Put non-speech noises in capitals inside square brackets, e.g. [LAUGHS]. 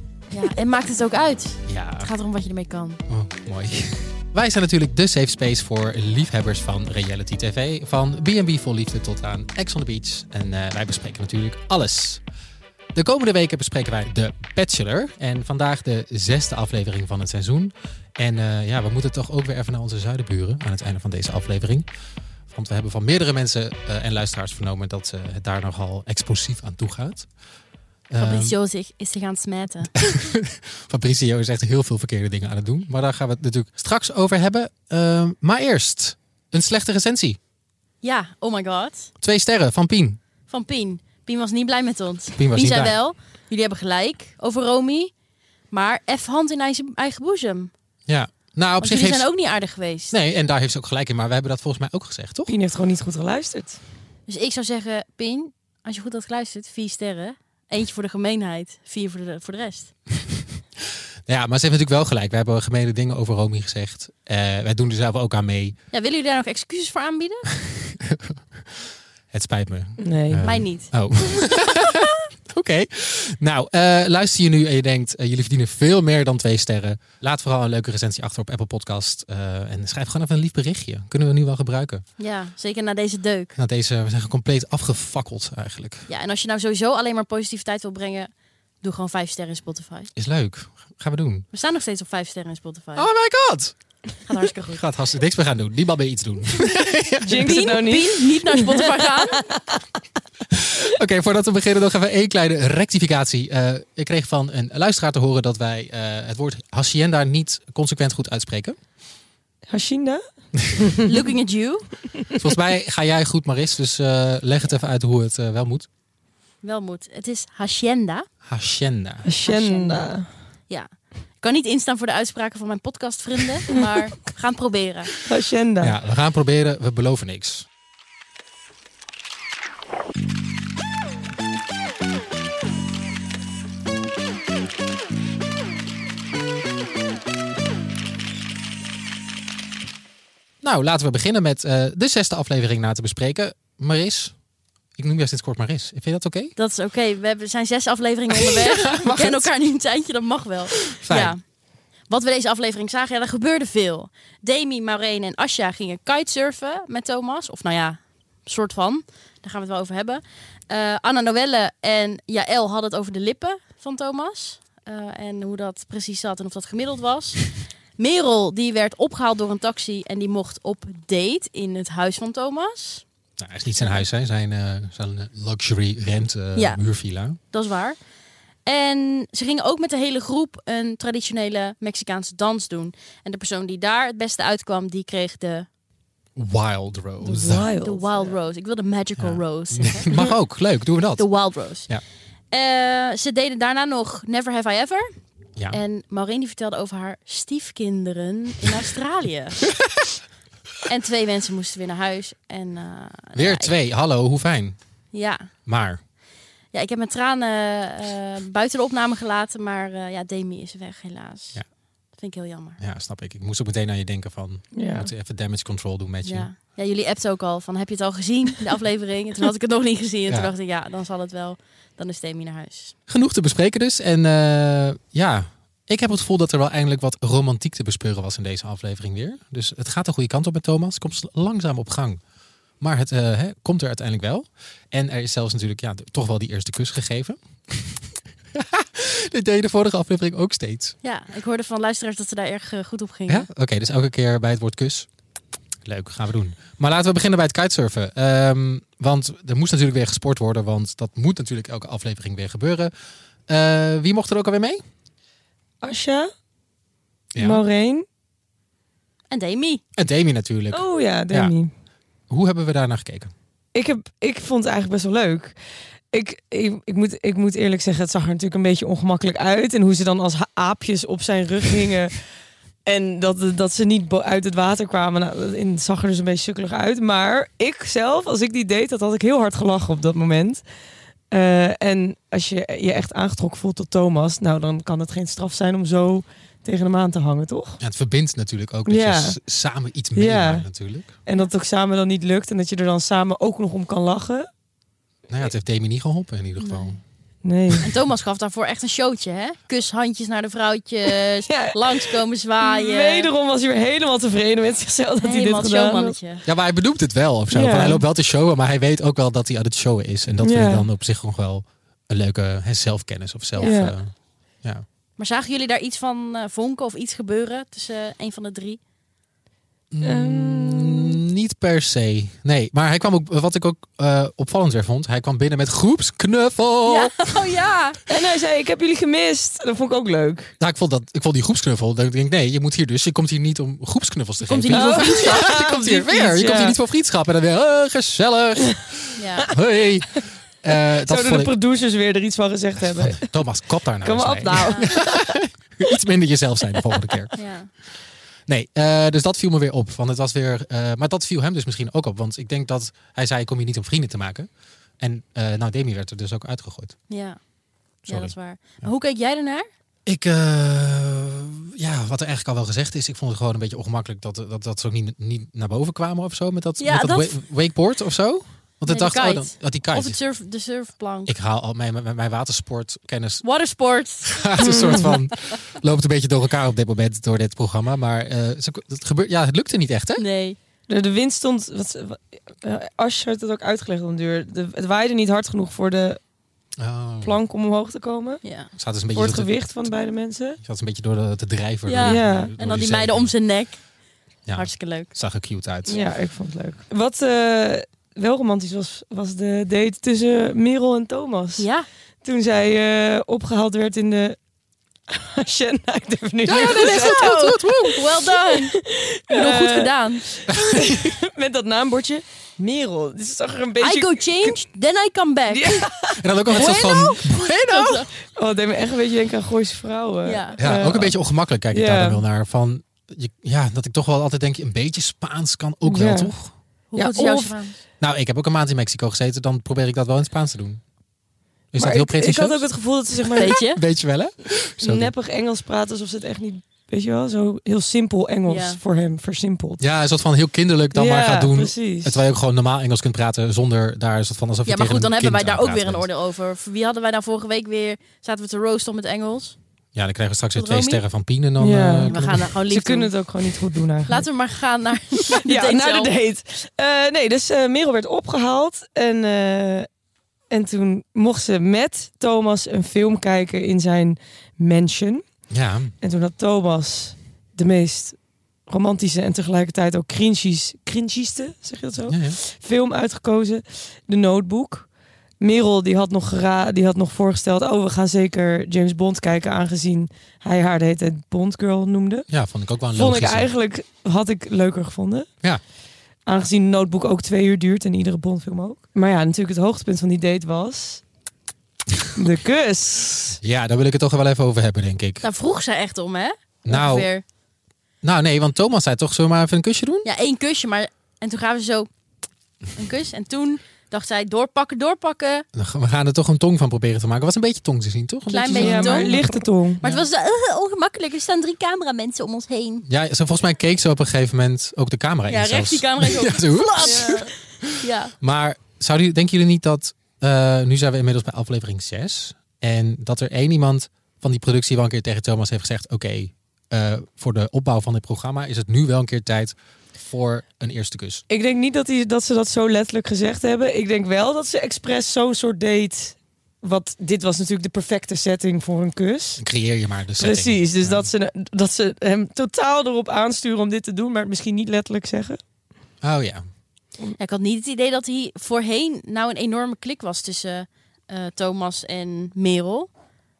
Ja, en maakt het ook uit. Het Ja, gaat erom wat je ermee kan. oh, mooi. Wij zijn natuurlijk de safe space voor liefhebbers van reality tv, van B&B Vol Liefde tot aan Ex on the Beach. En eh, wij bespreken natuurlijk alles. De komende weken bespreken wij The Bachelor en vandaag de zesde aflevering van het seizoen. En eh, ja, we moeten toch ook weer even naar onze zuidenburen aan het einde van deze aflevering. Want we hebben van meerdere mensen eh, en luisteraars vernomen dat eh, het daar nogal explosief aan toe gaat. Ehm, Fabrizio zich, is zich aan het smijten. Fabrizio is echt heel veel verkeerde dingen aan het doen. Maar daar gaan we het natuurlijk straks over hebben. Ehm, maar eerst een slechte recensie. [LAUGHS] Ja, oh my god. Twee sterren van Pien. Van Pien. Pien was niet blij met ons. Pien, was niet zei blij. wel, jullie hebben gelijk over Romy. Maar even hand in eigen, eigen boezem. Ja. Nou, op Want zich jullie heeft zijn ze- ook niet aardig geweest. Nee, en daar heeft ze ook gelijk in. Maar we hebben dat volgens mij ook gezegd, toch? Pien heeft gewoon niet goed geluisterd. Dus ik zou zeggen, Pien, als je goed had geluisterd, vier sterren. Eentje voor de gemeenheid, vier voor de, voor de rest. Ja, maar ze heeft natuurlijk wel gelijk. We hebben gemene dingen over Romy gezegd. Eh, wij doen er zelf ook aan mee. Ja, willen jullie daar nog excuses voor aanbieden? Het spijt me. Nee. Ja. Mij niet. Oh. [LAUGHS] Oké. Nou, eh, luister je nu en je denkt, eh, jullie verdienen veel meer dan twee sterren. Laat vooral een leuke recensie achter op Apple Podcast. eh, en schrijf gewoon even een lief berichtje. Kunnen we nu wel gebruiken. Ja, zeker na deze deuk. Nou, deze, we zijn compleet afgefakkeld eigenlijk. Ja, en als je nou sowieso alleen maar positiviteit wil brengen, doe gewoon vijf sterren in Spotify. Is leuk. Gaan we doen. We staan nog steeds op vijf sterren in Spotify. Oh my god! Gaat hartstikke goed. Gaat hartstikke niks meer gaan doen. Niemand meer iets [LAUGHS] doen. Oké, [LAUGHS] Jinx het nou niet. Pien, niet naar [LAUGHS] Spotify gaan. voordat we beginnen nog even één kleine rectificatie. Eh, ik kreeg van een luisteraar te horen dat wij eh, het woord hacienda niet consequent goed [LAUGHS] uitspreken. Hashinda? Looking at you. Volgens mij ga jij goed, Maris. Dus eh, leg het even uit hoe het eh, wel moet. Wel moet. Het is hacienda. Hacienda. Hashinda. Ja. Ik kan niet instaan voor de uitspraken van mijn [LAUGHS] podcastvrienden, maar we gaan het proberen. Hashinda. Ja, we gaan proberen. We beloven niks. Nou, laten we beginnen met eh, de zesde aflevering na te bespreken. Maris, ik noem jou sinds kort Maris. Vind je dat oké? Dat is oké. We hebben- zijn zes afleveringen [LAUGHS] onderweg. we kennen elkaar niet een tijdje, dat mag wel. Fijn. Ja. Wat we deze aflevering zagen, ja, er gebeurde veel. Demi, Maureen en Asja gingen kitesurfen met Thomas. Of nou ja, soort van. Daar gaan we het wel over hebben. Eh, Anna Noelle en Jaël hadden het over de lippen van Thomas. Eh, en hoe dat precies zat en of dat gemiddeld was. Merel, die werd opgehaald door een taxi en die mocht op date in het huis van Thomas. Nou, het is niet zijn huis, hè. zijn, eh, zijn luxury rent eh, Ja. huurvilla. Dat is waar. En ze gingen ook met de hele groep een traditionele Mexicaanse dans doen. En de persoon die daar het beste uitkwam, die kreeg de Wild The Rose. Wild. De Wild Rose. Ik wil de Magical Ja. Rose [LAUGHS] zeggen. Mag ook, leuk, doen we dat. De Wild Rose. Ja. Eh, ze deden daarna nog Never Have I Ever. Ja. En Maureen die vertelde over haar stiefkinderen [LAUGHS] in Australië. en twee mensen moesten weer naar huis. En, eh, Weer ja, ik- twee, hallo, hoe fijn. ja. Maar, ja, ik heb mijn tranen eh, buiten de opname gelaten. Maar eh, ja, Demi is weg helaas. Ja. Dat vind ik heel jammer. ja, snap ik. Ik moest ook meteen aan je denken van, we Ja. moeten even damage control doen met je. Ja. ja, jullie appten ook al van heb je het al gezien, de aflevering? En toen had ik het nog niet gezien. En toen Ja. dacht ik, ja, dan zal het wel. Dan is Demi naar huis. Genoeg te bespreken dus. En eh, ja, ik heb het gevoel dat er wel eindelijk wat romantiek te bespeuren was in deze aflevering weer. Dus het gaat de goede kant op met Thomas. Komt langzaam op gang. Maar het eh, hè, komt er uiteindelijk wel. En er is zelfs natuurlijk ja, toch wel die eerste kus gegeven. [LAUGHS] Dit deed je de vorige aflevering ook steeds. Ja, ik hoorde van luisteraars dat ze daar erg eh, goed op gingen. Ja? Oké, dus elke keer bij het woord kus. Leuk, gaan we doen. Maar laten we beginnen bij het kitesurfen. Ehm, want er moest natuurlijk weer gesport worden, want dat moet natuurlijk elke aflevering weer gebeuren. Eh, wie mocht er ook alweer mee? Asja, Maureen. En Demi. En Demi natuurlijk. Oh ja, Demi. Hoe hebben we daarnaar gekeken? Ik, heb, ik vond het eigenlijk best wel leuk. Ik, ik, ik, moet, ik moet eerlijk zeggen, het zag er natuurlijk een beetje ongemakkelijk uit. En hoe ze dan als ha- aapjes op zijn rug hingen. en dat, dat ze niet bo- uit het water kwamen. Nou, dat- en het zag er dus een beetje sukkelig uit. Maar ik zelf, als ik die deed, dat had ik heel hard gelachen op dat moment. Eh, en als je je echt aangetrokken voelt tot Thomas, nou dan kan het geen straf zijn om zo tegen de maan te hangen, toch? Ja, het verbindt natuurlijk ook dat Ja. je s- samen iets Ja. meer natuurlijk. En dat het ook samen dan niet lukt en dat je er dan samen ook nog om kan lachen. Nou ja, het heeft Demi niet geholpen in ieder geval. Nee. En Thomas gaf daarvoor echt een showtje, hè? Kushandjes naar de [LAUGHS] vrouwtjes, Ja. langskomen Ah, zwaaien. Wederom was hij weer helemaal tevreden met zichzelf dat hij dit Helemaal het gedaan had. showmannetje. Ja, maar hij bedoelt het wel of zo. Ja. Van, hij loopt wel te showen, maar hij weet ook wel dat hij aan het showen is. En dat vind Ja. ik dan op zich nog wel een leuke hè, zelfkennis of zelf... Ja. eh, ja. Maar zagen jullie daar iets van eh, vonken of iets gebeuren tussen eh, een van de drie? Mm, Niet per se. Nee, maar hij kwam ook, wat ik ook eh, opvallend weer vond, hij kwam binnen met groepsknuffel. Ja, [LAUGHS] oh ja. En hij zei, ik heb jullie gemist. Dat vond ik ook leuk. Nou, ik vond, dat, ik vond die groepsknuffel. Dan denk ik, nee, je moet hier dus. Je komt hier niet om groepsknuffels te Komt geven. hij niet voor vriendschap? [LAUGHS] je komt hier die weer. Je fiets, komt ja. hier niet voor vriendschap. En dan weer, eh, [LAUGHS] gezellig. ja. Hoi. Eh dat Zouden de vond ik. producers weer er iets van gezegd hebben? [LAUGHS] Thomas, kap daar nou Kom eens op mee. nou. Iets minder jezelf zijn de volgende keer. ja. Nee, eh, dus dat viel me weer op. Want het was weer, eh, maar dat viel hem dus misschien ook op. Want ik denk dat hij zei, ik kom hier niet om vrienden te maken. En eh, nou, Demi werd er dus ook uitgegooid. Ja. ja, Sorry. dat is waar. Maar hoe keek jij ernaar? Ik, eh, ja, wat er eigenlijk al wel gezegd is, ik vond het gewoon een beetje ongemakkelijk dat, dat, dat ze ook niet, niet naar boven kwamen of zo. Met dat, Ja, met dat, dat- wa- wakeboard of zo. Want ik die dacht, oh, dan, kite. dat die Of kite. het surf, de surfplank? Ik haal al mijn, mijn, mijn watersportkennis [LAUGHS] Watersport. gaat een soort van, loopt een beetje door elkaar op dit moment door dit programma. Maar eh, ze- het, gebeurt, ja, het lukte niet echt, hè? Nee. De, de wind stond... Wat, wat, eh, Ash heeft dat ook uitgelegd om duur. De, het waaide niet hard genoeg voor de Oh. plank om omhoog te komen. Ja. Ze had dus een Voor beetje, het zo te- gewicht van beide mensen. ze had een beetje door de, de drijver. Ja. door- Ja. door En dan die zee. meiden om zijn nek. Ja, Hartstikke leuk. zag er cute uit. Ja, ik vond het leuk. Wat eh, wel romantisch was, was de date tussen Merel en Thomas. Ja. Toen zij eh, opgehaald werd in de... Shanna, ik durf het niet meer te zeggen. goed, goed, Well [LAUGHS] done. Heel Eh, goed gedaan. Met dat naambordje. Merel. Dit is toch een beetje... I go change, then I come back. Ja. En dan ook al een soort nou? van... Bueno! Oh, het deed me echt een beetje denken aan Gooise vrouwen. Ja. Ja, Eh, ook een beetje ongemakkelijk kijk ik ja. daar dan wel naar. Van, je- ja, dat ik toch wel altijd denk, een beetje Spaans kan ook wel, Ja. toch? Hoe Ja, goed is jouw of- Spaans? Nou, ik heb ook een maand in Mexico gezeten, dan probeer ik dat wel in het Spaans te doen. Is Maar dat heel ik, ik prettig? had ook het gevoel dat ze zeg maar Weet je? Weet je wel, hè? Sorry. neppig Engels praten alsof ze het echt niet... Weet je wel? Zo heel simpel Engels Ja. voor hem. Versimpeld. Ja, een soort van heel kinderlijk dan maar Ja, gaat doen. precies. Terwijl je ook gewoon normaal Engels kunt praten zonder daar een soort van alsof je Ja, maar tegen goed, dan een hebben wij kind daar aan ook het weer een praten bent. oordeel over. Voor Wie hadden wij nou vorige week weer? Zaten we te roosten om het Engels? Ja, dan krijgen we straks weer Wat, twee Romy? sterren van Pien en dan... Ja. eh, We We gaan daar gewoon lief Ze kunnen doen. het ook gewoon niet goed doen eigenlijk. Laten we maar gaan naar de [LAUGHS] ja, date naar zelf. de date. Eh, nee, dus eh, Merel werd opgehaald. En, eh, en toen mocht ze met Thomas een film kijken in zijn mansion. ja. En toen had Thomas de meest romantische en tegelijkertijd ook cringies, cringieste, zeg je dat zo? Ja, ja. Film uitgekozen, The Notebook. Merel die had, nog gera die had nog voorgesteld, oh we gaan zeker James Bond kijken aangezien hij haar de hele tijd Bond Girl noemde. Ja, vond ik ook wel een Vond ik logische. eigenlijk, had ik leuker gevonden. Oh, Ja. Aangezien de notebook ook twee uur duurt en iedere Bondfilm ook. Maar ja, natuurlijk het hoogtepunt van die date was... [LAUGHS] De kus. Ja, daar wil ik het toch wel even over hebben, denk ik. Daar vroeg ze echt om, hè? Nou, Ongeveer. nou nee, want Thomas zei toch, zullen we maar even een kusje doen? Ja, één kusje, maar... En toen gaven ze zo een kus. En toen dacht zij, doorpakken, doorpakken. Dan gaan- We gaan er toch een tong van proberen te maken. Was een beetje tong te zien, toch? Een Klein zo- beetje Ja, maar tong. lichte tong. Maar het was eh, ongemakkelijk. Er staan drie cameramensen om ons heen. Ja, ze, volgens mij keek ze op een gegeven moment ook de camera Ja, in. rechts zelfs. die camera is op. [LAUGHS] Ja, zo, oeps. Ja. [LAUGHS] ja. Maar zouden, jullie- denken jullie niet dat... eh, nu zijn we inmiddels bij aflevering 6. En dat er één iemand van die productie wel een keer tegen Thomas heeft gezegd... Oké, eh, voor de opbouw van dit programma is het nu wel een keer tijd voor een eerste kus. Ik denk niet dat, die, dat ze dat zo letterlijk gezegd hebben. Ik denk wel dat ze expres zo'n soort date... Wat, dit was natuurlijk de perfecte setting voor een kus. Creëer je maar de setting. Precies, dus Ja. dat, ze, dat ze hem totaal erop aansturen om dit te doen... maar het misschien niet letterlijk zeggen. Oh ja. Ja, ik had niet het idee dat hij voorheen nou een enorme klik was tussen eh, Thomas en Merel.